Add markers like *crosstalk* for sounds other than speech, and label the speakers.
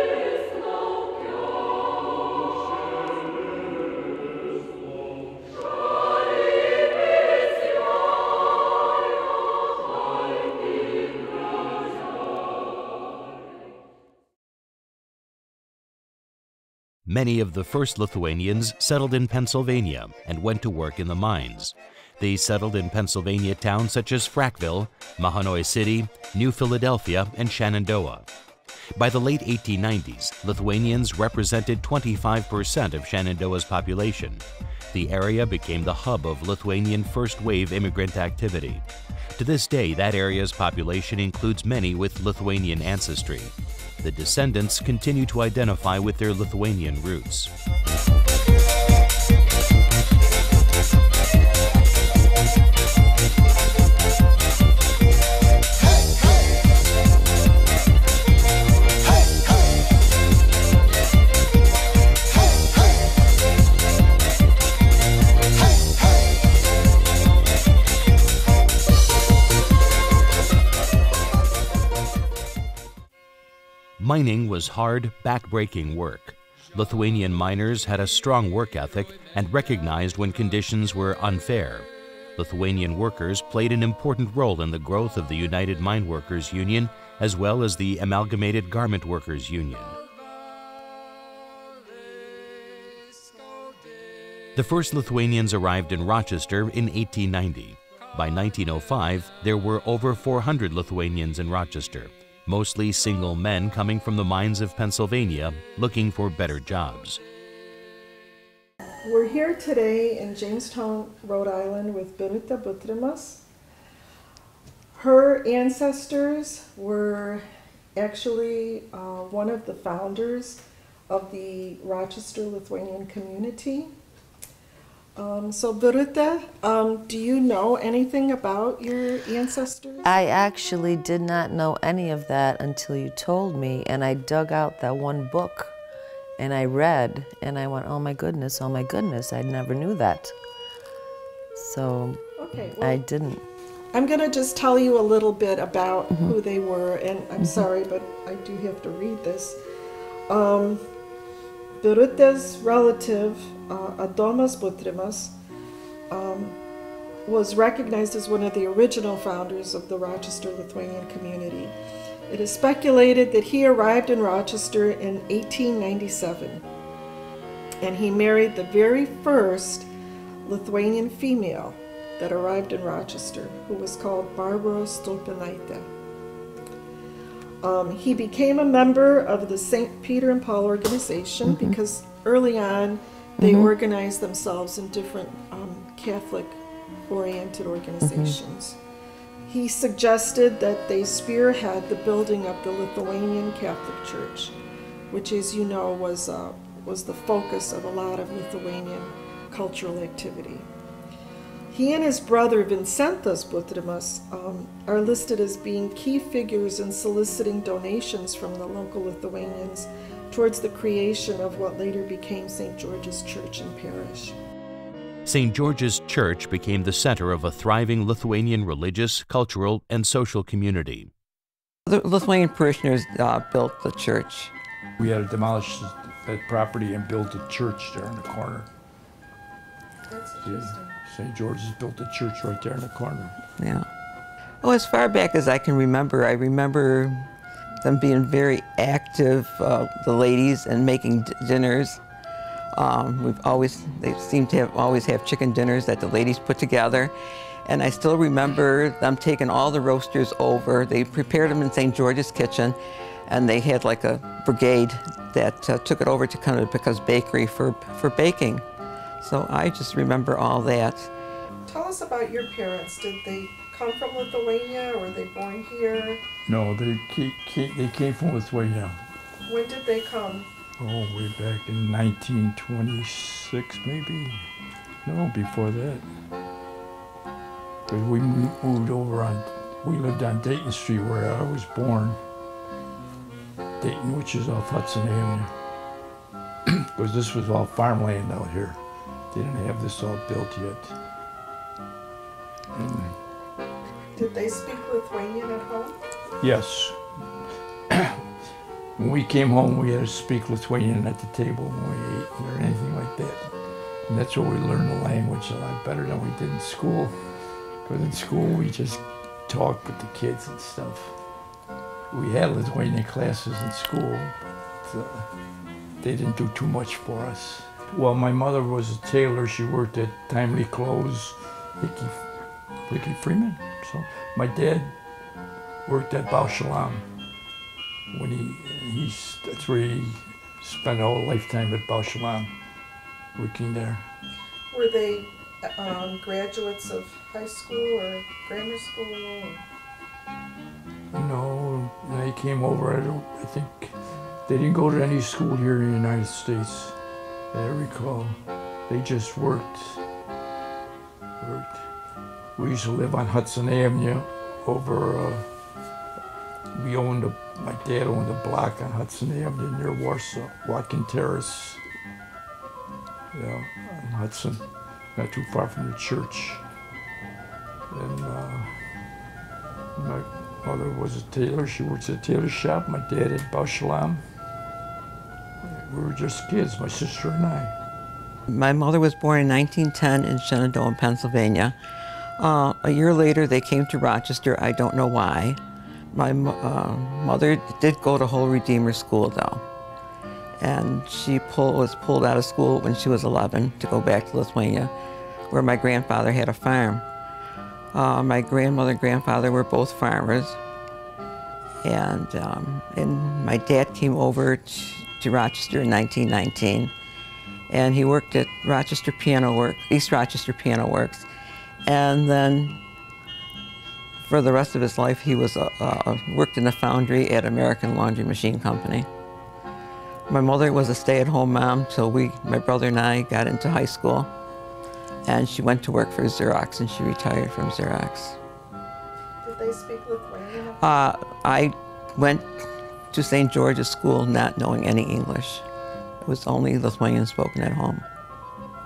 Speaker 1: Many of the first Lithuanians settled in Pennsylvania and went to work in the mines. They settled in Pennsylvania towns such as Frackville, Mahanoy City, New Philadelphia, and Shenandoah. By the late 1890s, Lithuanians represented 25% of Shenandoah's population. The area became the hub of Lithuanian first wave immigrant activity. To this day, that area's population includes many with Lithuanian ancestry the descendants continue to identify with their Lithuanian roots. Mining was hard, back-breaking work. Lithuanian miners had a strong work ethic and recognized when conditions were unfair. Lithuanian workers played an important role in the growth of the United Mine Workers Union as well as the Amalgamated Garment Workers Union. The first Lithuanians arrived in Rochester in 1890. By 1905, there were over 400 Lithuanians in Rochester, mostly single men coming from the mines of Pennsylvania looking for better jobs.
Speaker 2: We're here today in Jamestown, Rhode Island with Birutė Butrimas. Her ancestors were actually uh, one of the founders of the Rochester Lithuanian community. Um, so, Birutė, um, do you know anything about your ancestors?
Speaker 3: I actually did not know any of that until you told me, and I dug out that one book and I read, and I went, oh my goodness, oh my goodness, I never knew that. So, okay, well, I didn't.
Speaker 2: I'm going to just tell you a little bit about mm -hmm. who they were, and I'm mm -hmm. sorry, but I do have to read this. Um, Birutės relative uh, Adomas Butrimas um, was recognized as one of the original founders of the Rochester Lithuanian community. It is speculated that he arrived in Rochester in 1897 and he married the very first Lithuanian female that arrived in Rochester, who was called Barbara Stulpinaitė. Um, he became a member of the St. Peter and Paul organization
Speaker 3: Mm-hmm.
Speaker 2: because early on they organized themselves in different um, Catholic oriented organizations. He suggested that they spearhead the building of the Lithuanian Catholic Church, which, as you know, was, uh, was the focus of a lot of Lithuanian cultural activity. He and his brother Vincentas Butrimas um, are listed as being key figures in soliciting donations from the local Lithuanians towards the creation of what later became St. George's Church and Parish.
Speaker 1: St. George's Church became the center of a thriving Lithuanian religious, cultural, and social community.
Speaker 4: The Lithuanian parishioners uh, built the church.
Speaker 5: We had to demolish that property and build a church there in the corner. St. George's built a church right there in the corner.
Speaker 4: Yeah. Oh, as far back as I can remember, I remember them being very active, uh, the ladies, and making dinners. Um, we've always, they seem to have always have chicken dinners that the ladies put together. And I still remember them taking all the roasters over. They prepared them in St. George's kitchen, and they had like a brigade that uh, took it over to Connecticut's bakery for, for baking. So I just remember all that.
Speaker 2: Tell us about your parents. Did they come from Lithuania or were they born here?
Speaker 5: No, they came, they came from Lithuania.
Speaker 2: When did they come?
Speaker 5: Oh, way back in 1926, maybe. No, before that. Because we moved over on, we lived on Dayton Street where I was born. Dayton, which is off Hudson Avenue. *clears throat* Because this was all farmland out here. They didn't have this all built yet. And
Speaker 2: Did they speak Lithuanian at home?
Speaker 5: Yes. *clears throat* when we came home, we had to speak Lithuanian at the table when we ate or anything like that. And that's where we learned the language a lot better than we did in school. Because in school, we just talked with the kids and stuff. We had Lithuanian classes in school, but uh, they didn't do too much for us. Well, my mother was a tailor. She worked at Timely Clothes, Hickey, Hickey Freeman. So my dad worked at Bausch & Lomb. When he, he's, that's where he spent a whole lifetime at Bausch & Lomb, working there.
Speaker 2: Were they um, graduates of high school or grammar school? Or?
Speaker 5: No, they came over, I don't, I think they didn't go to any school here in the United States, I recall. They just worked, worked. We used to live on Hudson Avenue over, uh, we owned a, my dad owned a block on Hudson Avenue near Warsaw, Watkin Terrace. Yeah, on Hudson, not too far from the church. And uh, my mother was a tailor. She worked at a tailor shop. My dad at Bausch & Lomb. We were just kids, my sister and I.
Speaker 4: My mother was born in 1910 in Shenandoah, Pennsylvania. Uh, a year later, they came to Rochester. I don't know why. My uh, mother did go to Holy Redeemer School, though, and she pull, was pulled out of school when she was 11 to go back to Lithuania, where my grandfather had a farm. Uh, my grandmother and grandfather were both farmers, and um, and my dad came over to Rochester in 1919 and he worked at Rochester Piano Works, East Rochester Piano Works, and then for the rest of his life he was uh, uh, worked in a foundry at American Laundry Machine Company. My mother was a stay-at-home mom till we, my brother and I, got into high school, and she went to work for Xerox, and she retired from Xerox.
Speaker 2: Did they speak Lithuanian?
Speaker 4: Uh, I went to St. George's School not knowing any English. It was only Lithuanian spoken at home.